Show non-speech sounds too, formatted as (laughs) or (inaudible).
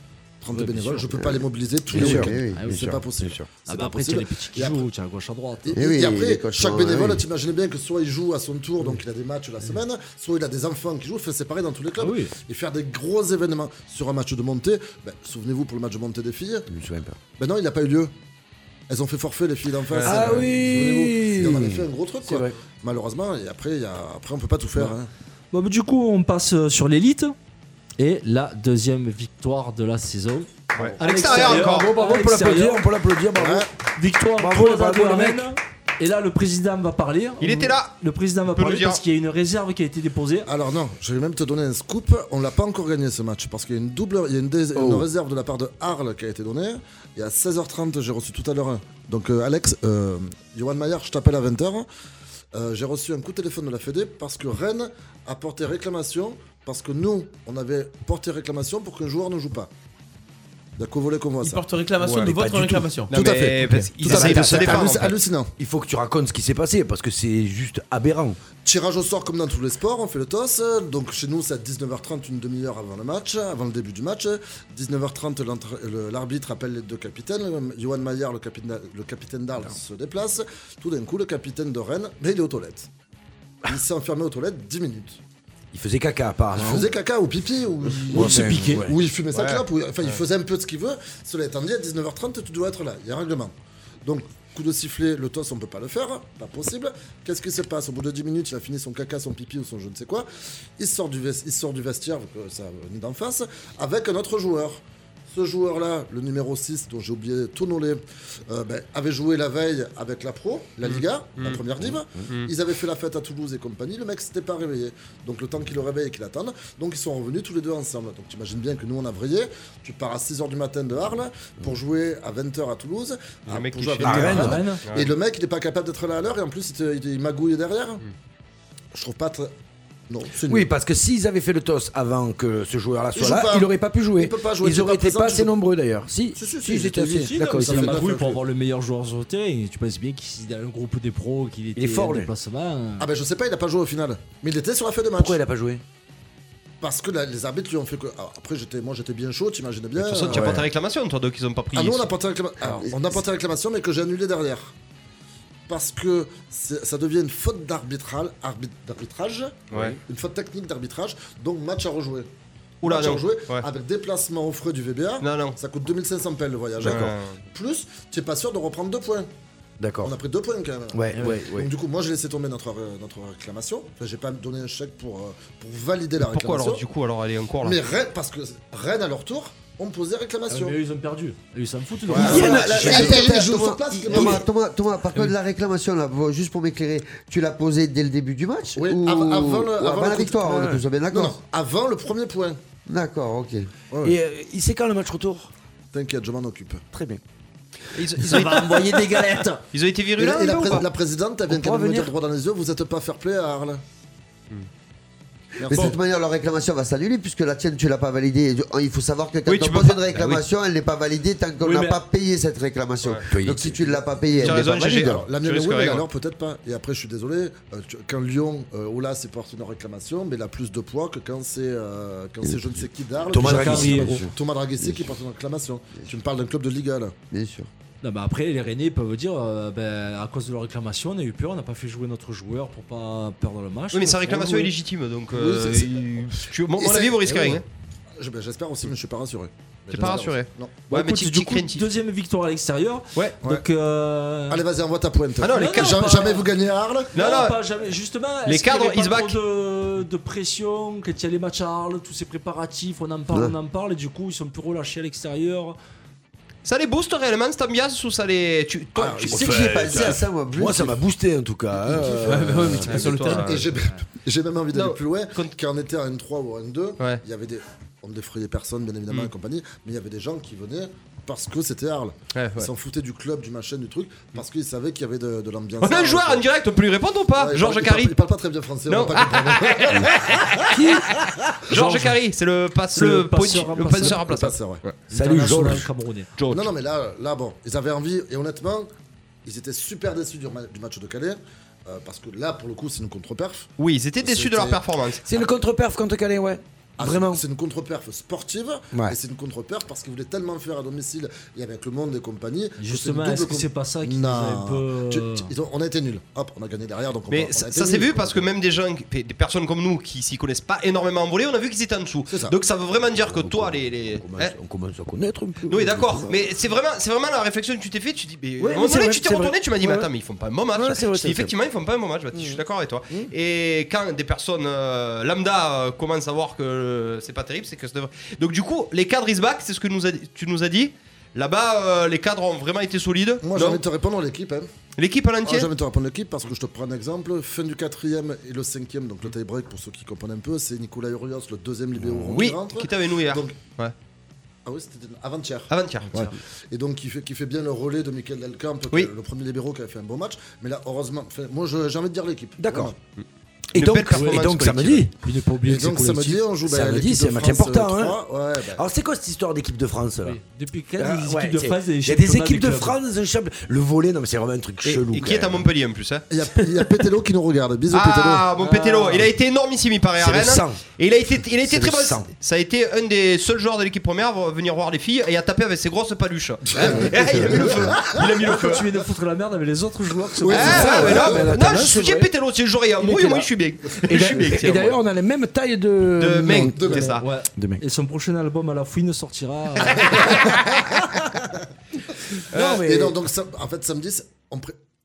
30 bénévoles, je ne peux pas les mobiliser tous Bien les sûr, week-ends. oui, oui, bien c'est sûr, pas possible. Ah C'est bah pas après, tu as possible. les petits qui Et après- jouent, tu as à gauche à droite. Et, Eh et oui, il est après, coach, chaque hein, bénévole, oui. t'imagines bien que soit il joue à son tour, donc il a des matchs la semaine, soit il a des enfants qui jouent, fait c'est pareil dans tous les clubs. Ah oui. Et faire des gros événements sur un match de montée, ben, souvenez-vous pour le match de montée des filles, Je me souviens pas. ben non, il n'a pas eu lieu. Elles ont fait forfait, les filles d'en face. Ah Euh, oui. souvenez-vous. Et on avait fait un gros truc, quoi. vrai. Malheureusement, et après, il y a... après, on peut pas tout faire. hein. Bon, bah, du coup, on passe euh, sur l'élite. Et la deuxième victoire de la saison. Ouais. À l'extérieur encore. Bravo, bravo on peut pour l'applaudir, l'extérieur. on peut l'applaudir, bravo. Ouais. Victoire Bravo, pour les bravo, les Ardennes. Et là, le président va parler. Il On- était là. Le président va peut parler nous dire. parce qu'il y a une réserve qui a été déposée. Alors non, je vais même te donner un scoop. On l'a pas encore gagné ce match parce qu'il y a une double, il y a une, dés- une réserve de la part de Arles qui a été donnée. Et à 16h30, j'ai reçu tout à l'heure. un- Donc euh, Alex, euh, Johan Maillard, je t'appelle à 20h. Euh, j'ai reçu un coup de téléphone de la Fédé parce que Rennes a porté réclamation parce que nous, on avait porté réclamation pour qu'un joueur ne joue pas. Il y a qu'au volet qu'on voit Il ça. porte réclamation Ouais, de mais votre réclamation. Non, Tout à mais fait. parce qu'ils Tout à essayent fait. de se C'est défendre. en halluc- fait. hallucinant. Il faut que tu racontes ce qui s'est passé parce que c'est juste aberrant. Tirage au sort comme dans tous les sports, on fait le toss. Donc chez nous, c'est à 19h30, une demi-heure avant le match, avant le début du match. 19h30, l'entre- le- l'arbitre appelle les deux capitaines. Johan Maillard, le capitaine, le capitaine d'Arles, se déplace. Tout d'un coup, le capitaine de Rennes, mais il est aux toilettes. Il s'est enfermé aux toilettes 10 minutes. Il faisait caca Bah, Il apparemment. faisait caca ou pipi ou, Ou il se piquait. Ouais. Ou il fumait sa Ouais. clope. ou- Enfin, il faisait un peu de ce qu'il veut. Cela étant dit, à 19h30, tu dois être là. Il y a un règlement. Donc, coup de sifflet, le toss, on peut pas le faire. Pas possible. Qu'est-ce qui se passe Au bout de 10 minutes, il a fini son caca, son pipi ou son je ne sais quoi. Il sort du, ves- il sort du vestiaire, que ça euh, ni d'en face, avec un autre joueur. Ce joueur-là, le numéro 6, dont j'ai oublié tous nos noms, euh, ben, avait joué la veille avec la Pro, Mm. la Liga, la première div. Ils avaient fait la fête à Toulouse et compagnie. Le mec s'était pas réveillé. Donc, le temps qu'il le réveille et qu'il attende. Donc, ils sont revenus tous les deux ensemble. Donc, t'imagines bien que nous, on a vrillé. Tu pars à 6h du matin de Arles pour jouer à 20h à Toulouse. Le Ah, mec pour qui jouer à fait 20 heures à Rennes. Rennes. Rennes. Et le mec, il n'est pas capable d'être là à l'heure. Et en plus, il, te- il- il magouille derrière. Mm. Je trouve pas très. Non, c'est nul. Oui, parce que s'ils avaient fait le toss avant que ce joueur-là Il soit joue là, pas. il n'aurait pas pu jouer. Il peut pas jouer, Ils c'est auraient pas été présent, pas tu assez peux- nombreux d'ailleurs. Si, Si, si, si, hein, si, ils ils étaient étaient assez. visibles, D'accord, ça ils Il fait étaient a pas pas là. voulu fait. pour avoir le meilleur joueur sur le terrain. Et Tu penses bien qu'il est dans le groupe des pros, qu'il était est fort, en lui. déplacement. hein. Ah ben je sais pas, il a pas joué au final. Mais il était sur la feuille de match. Pourquoi il a pas joué Parce que la- les arbitres lui ont fait que. Alors, après, j'étais, moi j'étais bien chaud, t'imagines bien. De toute façon, tu as euh, porté réclamation, toi, donc ils ont pas pris. Ah nous on a porté réclama- alors, on a porté réclamation, mais que j'ai annulé derrière. Parce que c'est- ça devient une faute d'arbitral, arbitre- d'arbitrage, Ouais. une faute technique d'arbitrage, donc match à rejouer. Oula, match à non. rejouer Ouais. avec déplacement aux frais du VBA. Non, non. Ça coûte 2500 pelles le voyage. D'accord. Plus, tu es pas sûr de reprendre deux points. D'accord. On a pris deux points quand même. Ouais, ouais, ouais. Donc du coup, moi j'ai laissé tomber notre, euh, notre réclamation. Enfin, j'ai pas donné un chèque pour, euh, pour valider la Pourquoi réclamation. alors, du coup, alors elle est encore Oh là Mais Rennes, parce que Rennes à leur tour, on posait Ah, réclamation. mais eux, ils ont perdu. Eux, Ils s'en foutent. de Ah, nous. voilà, la- j'ai- la- j'ai- la- j'ai- la- sur place, Thomas, le Thomas, mec. Thomas, Thomas, par contre, la réclamation, là, bon, juste pour m'éclairer, tu l'as posée dès le début du match Oui, ou- av- ou avant le- avant, avant la le coup de- victoire On est tous bien Non, non, d'accord. avant le premier point. D'accord, ok. Et euh, il sait quand le match retour T'inquiète, je m'en occupe. Très bien. ils, ils ont, Envoyer des galettes ils ont été Et, virulents la, et la là, ou pré- pas la présidente, elle vient On quand pourra même me dire venir. droit dans les yeux, vous êtes pas fair play à Arles. Hmm. Mais de Merci. toute manière, leur réclamation va s'annuler puisque la tienne, tu l'as pas validée. Oh, Il faut savoir que quand Oui, on tu peux pose pas- une réclamation, elle n'est pas validée tant qu'on Oui, n'a mais- pas payé cette réclamation. Donc si tu ne l'as pas payée, Tu elle as n'est pas raison, GG. valide. Alors, La Tu mienne, oui, risquerais, mais quoi. alors peut-être pas. Et après, je suis désolé, euh, tu- quand Lyon, euh, Ola, c'est porte une réclamation, mais elle a plus de poids que quand c'est euh, quand c'est je ne sais qui d'Arles. Thomas Jacques Draghisi, Henry, bien sûr. Thomas Draghisi qui porte une réclamation. Tu me parles d'un club de Liga, là. Bien sûr. Non, mais après, les Rennais peuvent dire euh, ben, à cause de leur réclamation, on a eu peur, on n'a pas fait jouer notre joueur pour pas perdre le match. Oui, mais Donc, sa on a réclamation joué. est légitime, donc. euh, Oui, c'est- c'est- il- tu- Mon Et mon c'est- avis, vous eh risquez oui. rien. Je- ben, J'espère aussi, mais je suis pas rassuré. T'es Mais pas j'espère rassuré aussi. Non. Bon, Ouais, mais écoute, tu du tu coup, craintis. deuxième victoire à l'extérieur. Ouais. Donc, euh, Allez, vas-y, envoie ta pointe. Ah non, les Jamais- cadres, jamais, pas- vous gagnez à Arles. Non, non. pas jamais. Justement, Les est-ce qu'il y cadres, avait pas ils se trop back. De, de pression, quand il y a les matchs à Arles, tous ces préparatifs, on en parle, Ouais. on en parle, et du coup, ils sont plus relâchés à l'extérieur. Ça les booste réellement cette ambiance ou ça les. Tu, toi, Ah, tu- Je sais que j'ai pensé à ça, moi. (laughs) plus. Moi, ça m'a boosté en tout cas. hein, euh, Ouais, mais t'es pas sur le Toi, terrain. euh, Et j'ai j'ai même envie d'aller Non, plus loin. quand- Quand on était à N3 ou à N2, Ouais. Mm. il y avait des. On ne défrayait personne, bien évidemment, et compagnie, mais il y avait des gens qui venaient parce que c'était Arles. Ouais, ouais. Ils s'en foutaient du club, du machin, du truc, parce qu'ils savaient qu'il y avait de, de l'ambiance. On a un Arles, joueur quoi. en direct, on peut lui répondre ou pas Ouais, il Georges parle- il parle- Carry. Il parle pas très bien français, Non. on va pas comprendre. Georges Carry, c'est le passe C'est le le passeur point- à le passeur. passeur à Pas place. ça, ouais. Salut Georges. Camerounais. Non, non, mais là, là, bon, ils avaient envie, et honnêtement, ils étaient super déçus du, ma- du match de Calais, euh, parce que là, pour le coup, c'est une contre-perf. Oui, ils étaient déçus de leur C'était- performance. C'est le contre-perf contre Calais, ouais. Ah, Vraiment. C'est c'est une contre-perf sportive, Ouais. et c'est une contre-perf parce qu'ils voulaient tellement faire à domicile et avec le monde et compagnie. que Justement, c'est une est-ce double que c'est com- pas ça qui nous a Non. un peu- Tu- tu- ils ont- on a été nuls. Hop, on a gagné derrière, donc on va- Mais bah, on a ça, été ça s'est nuls. vu parce que même des gens, qui- des personnes comme nous qui s'y connaissent pas énormément en volée, on a vu qu'ils étaient en dessous. C'est ça. Donc ça veut vraiment dire que euh, toi, les. On les... hein commence- On commence à connaître un peu. oui, d'accord, mais c'est vraiment, c'est vraiment la réflexion que tu t'es fait. Tu dis, Ouais, mais à un mais moment c'est donné, vrai, tu t'es c'est retourné, vrai. tu m'as dit, mais Ouais, attends, mais ils font pas un bon match. Ouais, c'est vrai, Mm. Je dis, c'est effectivement, ils font pas un bon match, Baptiste, je suis d'accord avec toi. Et quand des personnes euh, lambda euh, commencent à voir que euh, c'est pas terrible, c'est que ça devrait- Donc, du coup, les cadres is back, c'est ce que nous a- tu nous as dit. Là-bas, euh, les cadres ont vraiment été solides. Moi, j'ai Non envie de te répondre l'équipe. Hein. L'équipe à Ah, l'entier j'ai envie de te répondre l'équipe parce que je te prends un exemple. Fin du quatrième et le cinquième, donc le tie-break pour ceux qui comprennent un peu, c'est Nicolas Urios, le deuxième libéro Oui, qui rentre. qui était avec nous hier. Donc- Ouais. Ah oui, c'était avant-hier. Avant-hier. Ouais. Et donc qui fait, qui fait bien le relais de Michael Delcamp, Oui. le premier libéraux qui a fait un bon match. Mais là, heureusement, enfin, moi je- j'ai envie de dire l'équipe. D'accord. Voilà. Et Une donc, belle performance et donc samedi. collective. Puis ne pas oublier Et que c'est donc samedi, collectif. on joue bah, Samedi, l'équipe c'est de un match France, important, euh, hein. trois. Ouais, bah, Alors, c'est quoi cette histoire d'équipe de France là Depuis quand Ah, les ouais, équipes de c'est- France Il y a des championnats équipes de clubs France, un champ- le volet, non mais c'est vraiment un truc Et, chelou. et qui est à quand même. Montpellier en plus. Hein. Il y a, il y a Pételo qui nous regarde. Bisous Ah, mon Pétello, il a été énormissime, il paraît à C'est le Rennes. sang. Et il a été, il a été C'est très le bon. sang. Ça a été un des seuls joueurs de l'équipe première à venir voir les filles et à taper avec ses grosses paluches. Hein il a mis le feu. Il a mis le feu. Tu viens de foutre la merde avec les autres joueurs. Ouais, ouais, ouais, non, ouais, non, attends, je là, suis c'est bien vrai. Pétello, c'est le jour et un. Oui, était moi là. je suis bien. Et Je suis bien. d'a- tiens, Et d'ailleurs, on a la même taille de. De mec, de c'est mec. ça. Demain. Et son prochain album à la (laughs) fouine sortira. Ah, Ah, Non, mais- Et non, donc ça- en fait samedi, c'est- on pré-